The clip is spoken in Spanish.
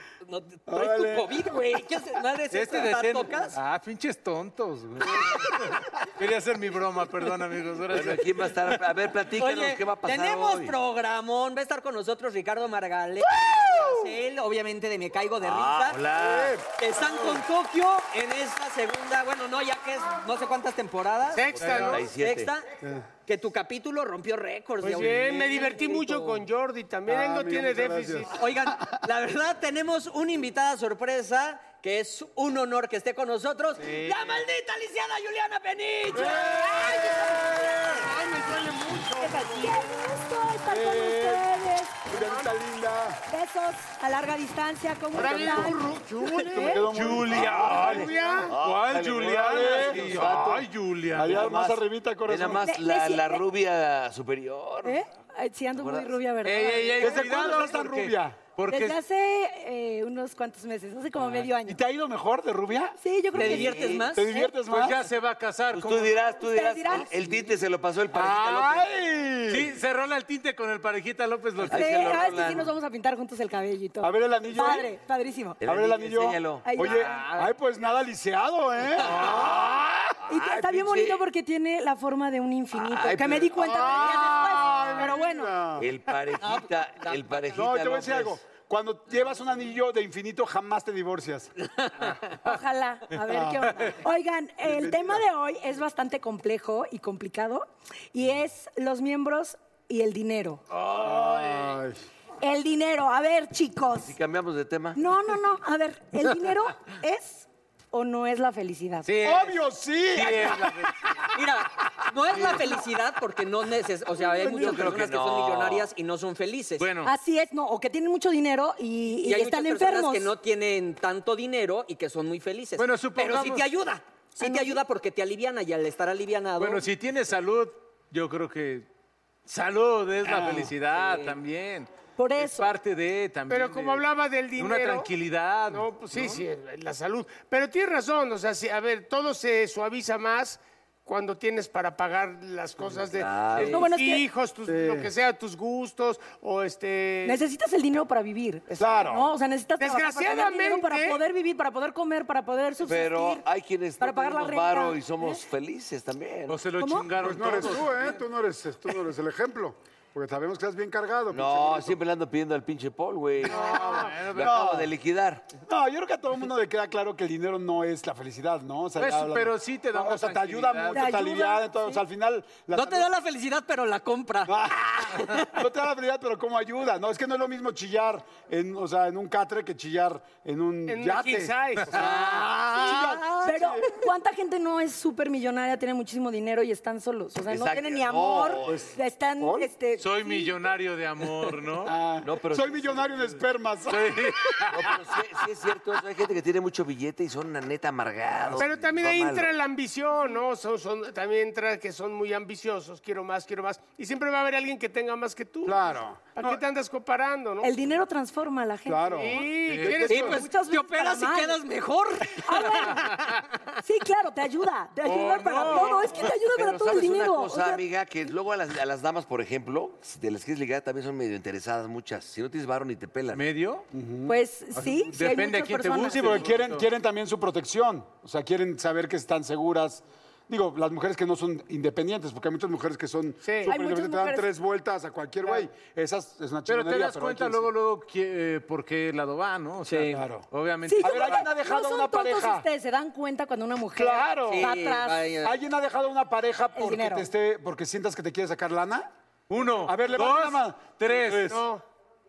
No, traes tu Órale. COVID, güey. ¿Qué haces? ¿Madre es Este esta? detén. tocas? Ah, pinches tontos, güey. Quería hacer mi broma, perdón, amigos. Bueno, Gracias. ¿quién va a estar? A ver, platícanos Oye, qué va a pasar tenemos hoy. programón. Va a estar con nosotros Ricardo Margalef. Marcel, obviamente de Me Caigo de Ah, Risa. hola. Que Están con Tokio en esta segunda, bueno, no, ya que es no sé cuántas temporadas. Sexta, ¿no? 37. Sexta. Que tu capítulo rompió récords. de Pues bien, me audiencia divertí y mucho todo. con Jordi también. Él Ah, no mira, tiene muchas déficit. gracias. Oigan, la verdad tenemos una invitada sorpresa que es un honor que esté con nosotros. ¡La maldita lisiada Juliana Peniche! Ay, me sale mucho. ¡Qué gusto estar con Eh, ustedes! Julianita linda. Besos a larga distancia, ¿cómo Ahora viene un están? ¿Eh? Quedó muy- Julia. ay, ¿Cuál, Juliana? órale, Sí, vato. Ay, Julia. Allá Nada más, más. arribita, Ve corazón. nada más Le- le la, sigue- la rubia superior. ¿Eh? Ay, Sí, ando muy rubia, ¿verdad? Ey, ey, ey, ¿Desde cuidado, cuándo estás porque- rubia? Porque Desde hace eh, unos cuantos meses, hace como medio ¿Y año. te ha ido mejor de rubia? Sí, yo creo ¿Te que diviertes sí. más? ¿Te diviertes pues más? ya se va a casar. Pues ¿cómo? tú dirás, tú dirás. Ustedes dirán. El, el tinte se lo pasó el parejita López. ¡Ay! Sí, se rola el tinte con el parejita López López. Ahí Sí, se lo ah, es que sí rolan. nos vamos a pintar juntos el cabellito. A ver el anillo. Padre, padrísimo. El A ver el anillo, anillo. enséñalo. Ahí Oye, va. ay, pues nada lisiado, ¿eh? Y que está pinche. bien bonito porque tiene la forma de un infinito, Ay, que pero- me di cuenta Ay, tres días después. Pero bueno, mira. El parejita, el parejita No, te voy a decir López. algo. Cuando llevas un anillo de infinito, jamás te divorcias. Ojalá, a ver qué onda. Oigan, el tema de hoy es bastante complejo y complicado y es los miembros y el dinero. Ay. El dinero, a ver, chicos. Si cambiamos de tema. No, no, no, a ver, ¿el dinero es o no es la felicidad? Sí, Oh, ¡Obvio, sí! Mira, no es la felicidad porque no neces... O sea, hay muchas creo que personas que, no. son millonarias y no son felices. Bueno, Así es, no, o que tienen mucho dinero y, Ah, y y hay están muchas personas enfermos. que no tienen tanto dinero y que son muy felices. Bueno, Pero sí supongamos- te ayuda. Sí Ah, te ayuda porque te aliviana y al estar alivianado... bueno, si tienes salud, yo creo que salud es Ah. la felicidad también. Por Es eso. parte de también. Pero como de- hablaba del de dinero. Una tranquilidad. No, pues sí, sí, la salud. Pero tienes razón, o sea, sí, a ver, todo se suaviza más cuando tienes para pagar las cosas de, de No, bueno, es tus que- hijos, tus- lo que sea, tus gustos o este... Necesitas el dinero para vivir. Claro. No, o sea, necesitas trabajar para tener dinero, para Desgraciadamente- poder vivir, para poder comer, para poder subsistir. Pero hay quienes para para pagar la renta. ¿eh? varo y somos felices también. O se lo ¿Cómo? chingaron Pues no eres todos. tú, ¿eh? Tú no eres, tú no eres el ejemplo. Porque sabemos que estás bien cargado. pinche No, Benito. siempre le ando pidiendo al pinche Paul, güey. Ah, bueno, Lo pero- acabo de liquidar. No, yo creo que a todo el mundo le queda claro que el dinero no es la felicidad, ¿no? O sea, Pues, ya hablan- pero sí te da una O sea, te ayuda tranquilidad. mucho, Te te, ayuda, alivia, entonces, al final... la No te da salud- la felicidad, pero la compra. Ah, no te da la felicidad, pero ¿cómo ayuda? No, es que no es lo mismo chillar en, o sea, en un catre que chillar en un En una yate. Ah, king size. Pero ¿cuánta gente no es súper millonaria, tiene muchísimo dinero y están solos? O sea, no Exacto. tienen ni No, amor, pues, están... ¿por? Este, Soy sí. millonario de amor, ¿no? No, pero Ah, Soy millonario en espermas. No, pero sí, sí es cierto. eso. Hay gente que tiene mucho billete y son una neta amargados. Pero también No ahí malo. entra la ambición, ¿no? Son- son- también entra que son muy ambiciosos, quiero más, quiero más. Y siempre va a haber alguien que tenga más que tú. Claro. ¿Para qué te andas comparando, no? El dinero transforma a la gente. Claro. Sí, tienes Sí, que- pues, Pues te operas y para mal. quedas mejor. Ah, bueno. Sí, claro, te ayuda. Oh, Te ayuda para todo. Es que te ayuda Oh, para Pero todo el sabes dinero. una o cosa, sea, amiga, que luego a las, a las damas, por ejemplo, si te les quieres ligar, también son medio interesadas muchas. Si no tienes varón ni te pelan. ¿Medio? pues sí, sí hay Depende a muchas quién te personas. guste. Sí, porque quieren, quieren también su protección. O sea, quieren saber que están seguras. Digo, las mujeres que no son independientes, porque hay muchas mujeres que son Hay súper muchas independientes, te dan mujeres- tres vueltas a cualquier güey. Esas es Pero una te chingonería, das pero hay cuenta quien luego, luego, qué, eh, por qué lado va, ¿no? O sea, Sí. Claro. Obviamente. Sí, A ver, como ¿alguien que ha dejado no ¿Eh? son una tontos pareja? ustedes, se dan cuenta cuando una mujer Claro. va atrás. sí. ¿Alguien ha dejado una pareja porque, dinero. te esté, porque sientas que te quiere sacar lana? Uno, A ver, levanta la dos, mano. tres. Tres. No.